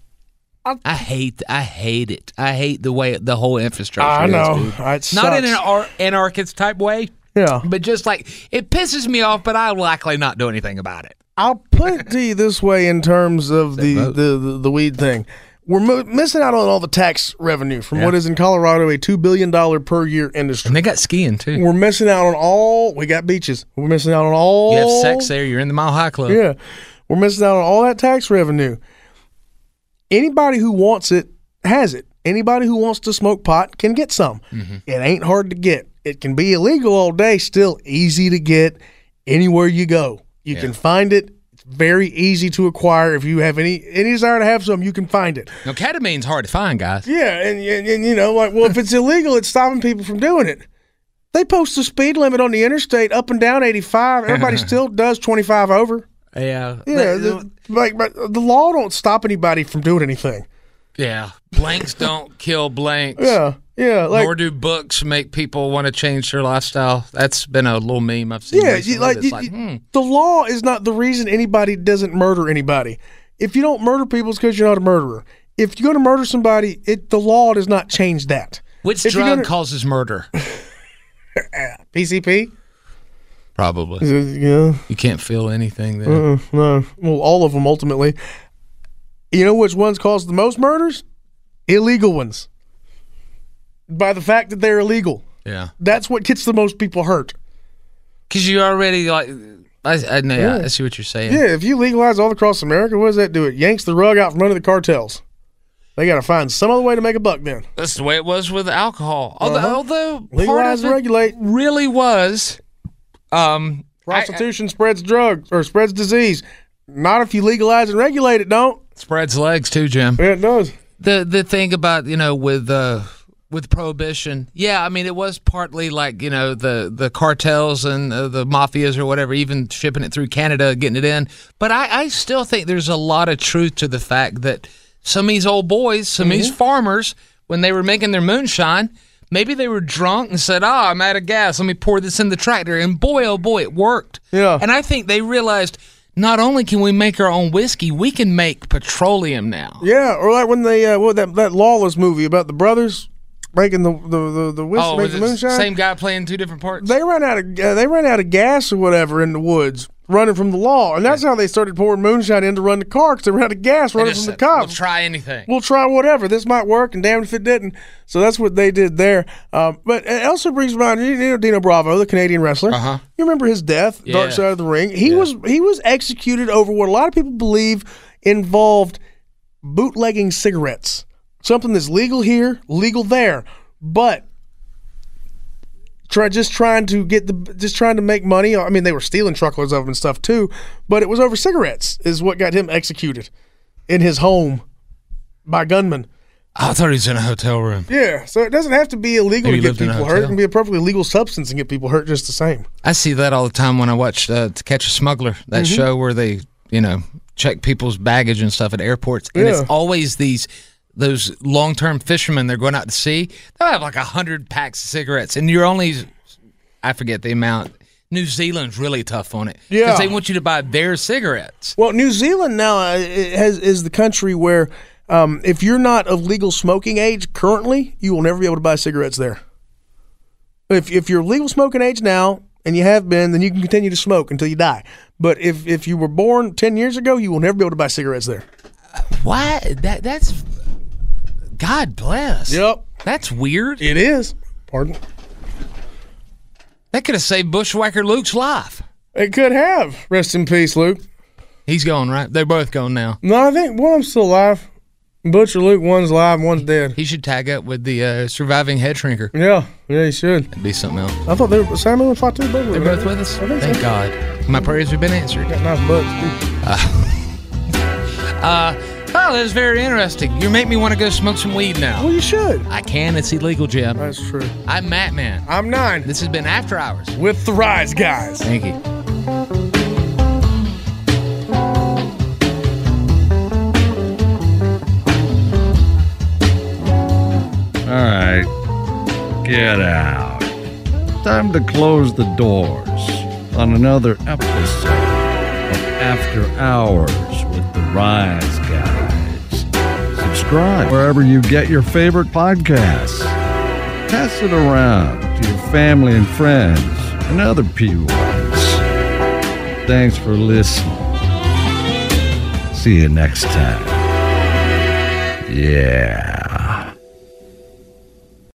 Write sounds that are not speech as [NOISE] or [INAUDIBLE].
I hate, I hate it. I hate the way the whole infrastructure. I is, know. [LAUGHS] dude. It Not in sucks. an ar- anarchist type way, Yeah. but just like it pisses me off. But I'll likely not do anything about it. I'll put it to you this way in terms of the, vote. the, the, the weed thing. We're mo- missing out on all the tax revenue from what is in Colorado a $2 billion per year industry. And they got skiing too. We're missing out on all, we got beaches. We're missing out on all. You have sex there. You're in the Mile High Club. Yeah. We're missing out on all that tax revenue. Anybody who wants it has it. Anybody who wants to smoke pot can get some. It ain't hard to get. It can be illegal all day, still easy to get anywhere you go. You can find it. It's very easy to acquire. If you have any any desire to have some, you can find it. Now ketamine's hard to find, guys. Yeah, and, and, and you know, like, well, if it's illegal, it's stopping people from doing it. They post the speed limit on the interstate up and down 85. Everybody still does 25 over. Yeah. Yeah, They- the, like but the law don't stop anybody from doing anything. Yeah, blanks don't kill blanks. Yeah, yeah, like Nor do books make people want to change their lifestyle. That's been a little meme I've seen. yeah, recently you, like, that's you- like, you- hmm, the law is not the reason anybody doesn't murder anybody. If you don't murder people, it's because you're not a murderer. If you're going to murder somebody, it the law does not change that. which if you're drug gonna- causes murder? PCP. Probably. Yeah. Mm-hmm. You can't feel anything there. No. Well, all of them ultimately. You know which ones cause the most murders? Illegal ones. By the fact that they're illegal. Yeah. That's what gets the most people hurt. Because you already like. I, I know. I- I see what you're saying. Yeah, if you legalize all across America, what does that do? It yanks the rug out from under the cartels. They got to find some other way to make a buck then. That's the way it was with alcohol. Although, although part Uh-huh. Legalize of and it regulate. really was, um, Prostitution spreads drugs or spreads disease. Not if you legalize and regulate it, don't. spreads legs too, Jim. Yeah, it does. The the thing about you know with uh with prohibition, yeah, I mean it was partly like you know the the cartels and uh, the mafias or whatever, even shipping it through Canada, getting it in. But I I still think there's a lot of truth to the fact that some of these old boys, some of these farmers, when they were making their moonshine. Maybe they were drunk and said, "Ah, I'm out of gas. Let me pour this in the tractor." And boy, oh boy, it worked. Yeah. And I think they realized not only can we make our own whiskey, we can make petroleum now. Yeah, or like when they uh, what that that lawless movie about the brothers making the the the, the whiskey, Oh, was making it the moonshine. same guy playing two different parts? They ran out of uh, they ran out of gas or whatever in the woods running from the law, and that's how they started pouring moonshine in to run the car because they ran out of gas running from Just the said, "We'll cops. try anything. we'll try whatever. This might work, and damn if it didn't. So that's what they did there. Um, but it also brings to mind, you know, Dino Bravo, the Canadian wrestler. Uh-huh. You remember his death, Dark Yeah. Side of the Ring. He was he was executed over what a lot of people believe involved bootlegging cigarettes, something that's legal here, legal there, but. Try, just trying to get the just trying to make money. I mean, they were stealing truckloads of them and stuff too, but it was over cigarettes is what got him executed in his home by gunmen. I thought he was in a hotel room. Yeah, so it doesn't have to be illegal Maybe to get lived in a people hurt. It hotel. can be a perfectly legal substance and get people hurt just the same. I see that all the time when I watch uh, To Catch a Smuggler, that Mm-hmm. show where they, you know, check people's baggage and stuff at airports. And Yeah. it's always these those long term fishermen they're going out to sea. They'll have like a hundred packs of cigarettes, and you're only I forget the amount. New Zealand's really tough on it Yeah. they want you to buy their cigarettes. Well, New Zealand now uh, it has is the country where um, if you're not of legal smoking age currently, you will never be able to buy cigarettes there. If if you're legal smoking age now and you have been, then you can continue to smoke until you die. But if if you were born ten years ago, you will never be able to buy cigarettes there. Why that that's God bless. Yep. That's weird. It is. Pardon. That could have saved Bushwhacker Luke's life. It could have. Rest in peace, Luke. He's gone, right? They're both gone now. No, I think one of them's still alive. Butcher Luke, one's alive, one's dead. He should tag up with the uh, surviving head shrinker. Yeah, yeah, he should. That'd be something else. I thought they were Samuel and Fatu both They're both with us. Thank God. My prayers have been answered. Got nice butts. Too. Oh, that's very interesting. You make me want to go smoke some weed now. Well, you should. I can. It's illegal, Jim. That's true. I'm Matt Man. I'm nine This has been After Hours. with the Rise guys. Thank you. All right. Get out. Time to close the doors on another episode of After Hours with the Rise Guys. Subscribe wherever you get your favorite podcasts. Pass it around to your family and friends and other P1s. Thanks for listening. See you next time. Yeah.